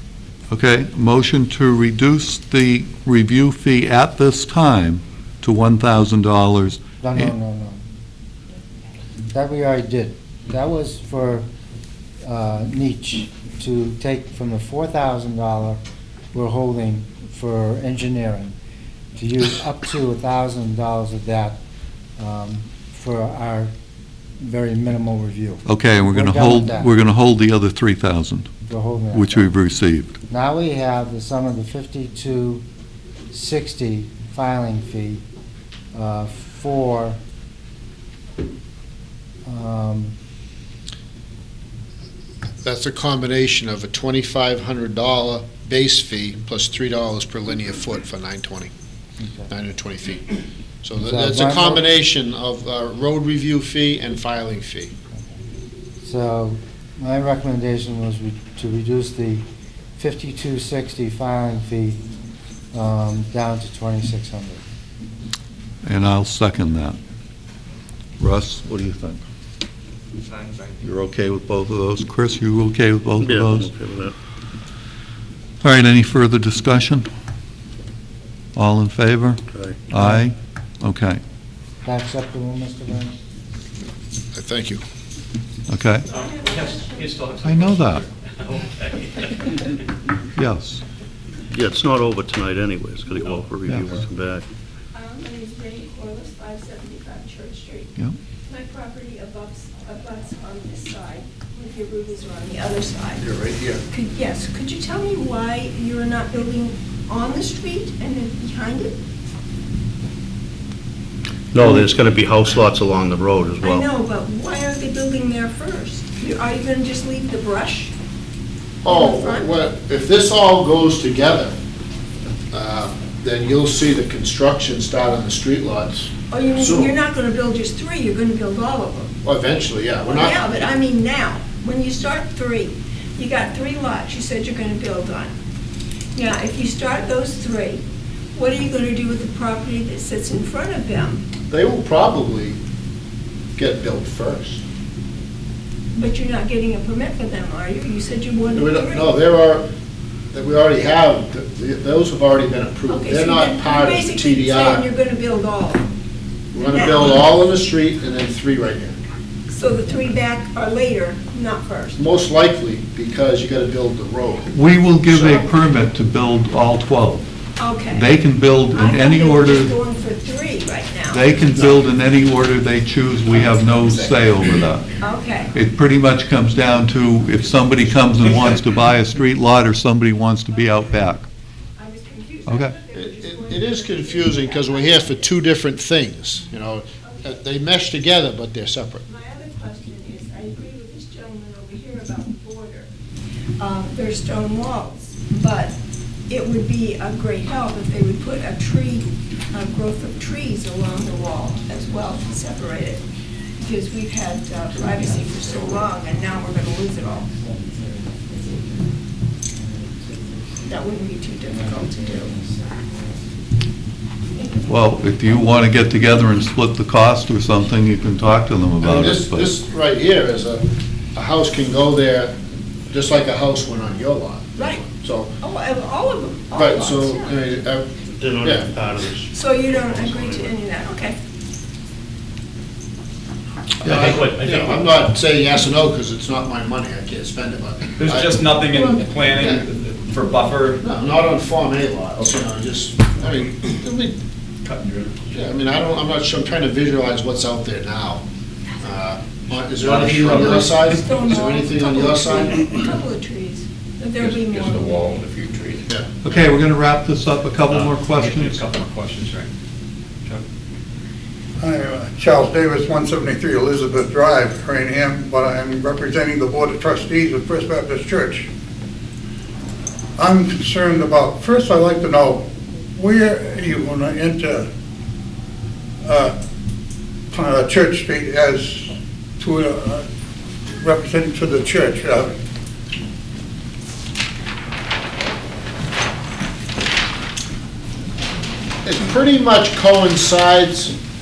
Okay, motion to reduce the review fee at this time to $1,000. No, no, Yeah. no, no. That we already did. That was for uh, Nietzsche to take from the four thousand dollar we're holding for engineering, to use up to a thousand dollars of that um, for our very minimal review. Eh, Okay, and we're going to We're done with hold, that. we're going to hold the other 3,000, We're holding that which back. we've received. Now we have the sum of the fifty-two sixty filing fee uh, for, um, That's a combination of a twenty-five hundred dollar base fee plus three dollars per linear foot for nine twenty, okay. nine hundred twenty feet. So Is th- that that's a right? combination of uh, road review fee and filing fee. so my recommendation was re- to reduce the fifty-two sixty filing fee um, down to twenty-six hundred. And I'll second that. Russ, what do you think? You're okay with both of those? Chris, you okay with both of Yeah, I'm those? okay with that. All right, any further discussion? All in favor? Aye. Aye? Okay, Is that acceptable, Mr. Burns? Uh, Thank you. okay. I know that. Yes, Yeah, it's not over tonight anyway, it's gonna go out for review Yeah. and come back. Um, My name is Brandy Corliss, 575 Church Street. yeah, My property abuts, abuts on this side, with your rubies are on the other side. You're right here. Could, yes, could you tell me why you're not building on the street and then behind it? No, there's gonna be house lots along the road as I well. know, but why aren't they building there first? You- Are you gonna just leave the brush? Oh, In the front? well, if this all goes together, uh, then you'll see the construction start on the street lots Or you, So- you're not gonna build just three, you're gonna build all of them? Well, eventually, yeah. We're Yeah, not, but I mean now, when you start three, you got three lots you said you're gonna build on. Now, if you start those three, what are you gonna do with the property that sits in front of them? they will probably get built first. But you're not getting a permit for them, are you? You said you wanted No, we three. don't- No, there are, that we already have, th- th- those have already been approved. Okay, so They're not then part you're of basically saying TDI. you're gonna build all, of them. We're gonna build all in the street and then three right here. so the three back are later, not first. Most likely, because you gotta build the road. we will give a permit to build all 12. Okay. They can build I thought in any they were order, just going for three right now. they can build in any order they choose, we have no say over that. Okay, It pretty much comes down to if somebody comes and wants to buy a street lot or somebody wants to be out back. I was confused. Okay. It it- it is confusing, because we're here for two different things, you know. Uh, They mesh together, but they're separate. My other question is, I agree with this gentleman over here about the border. Um, There's stone walls, but it would be a great help if they would put a tree, a growth of trees along the wall as well to separate it, because we've had uh, privacy for so long, and now we're going to lose it all. That wouldn't be too difficult to do. Well, if you want to get together and split the cost or something, you can talk to them I mean, about This, it, but, this right here is a, a house can go there, just like a house went on your lot. Right, So, all all of them, all right, of so, I us, yeah. mean, uh, I- They're not Yeah. even part of this. So you don't agree to any of that, okay. I- think what- I you know, think I'm what- not saying yes or no, because it's not my money, I can't spend it, but. There's I- just nothing in planning for buffer. No, not on Form A lots, you know, just, I mean, it'll be- yeah, I mean, I don't, I'm not sure, I'm trying to visualize what's out there now. Uh, what- Is there Lot of anything on your shrubbery. side? Is Stone there wall, anything on your couple of side? trees- Couple of trees, but there'll Just be more. just a wall and a few trees. Yeah. okay, we're going to wrap this up, a couple more A questions? couple more questions, right. Chuck? Hi, uh, Charles Davis, 173 Elizabeth Drive, Rainham, but I'm representing the Board of Trustees of First Baptist Church. I'm concerned about, first I'd like to know, where you want to enter uh, uh, Church Street as to, uh, representing to the church? uh, It pretty much coincides,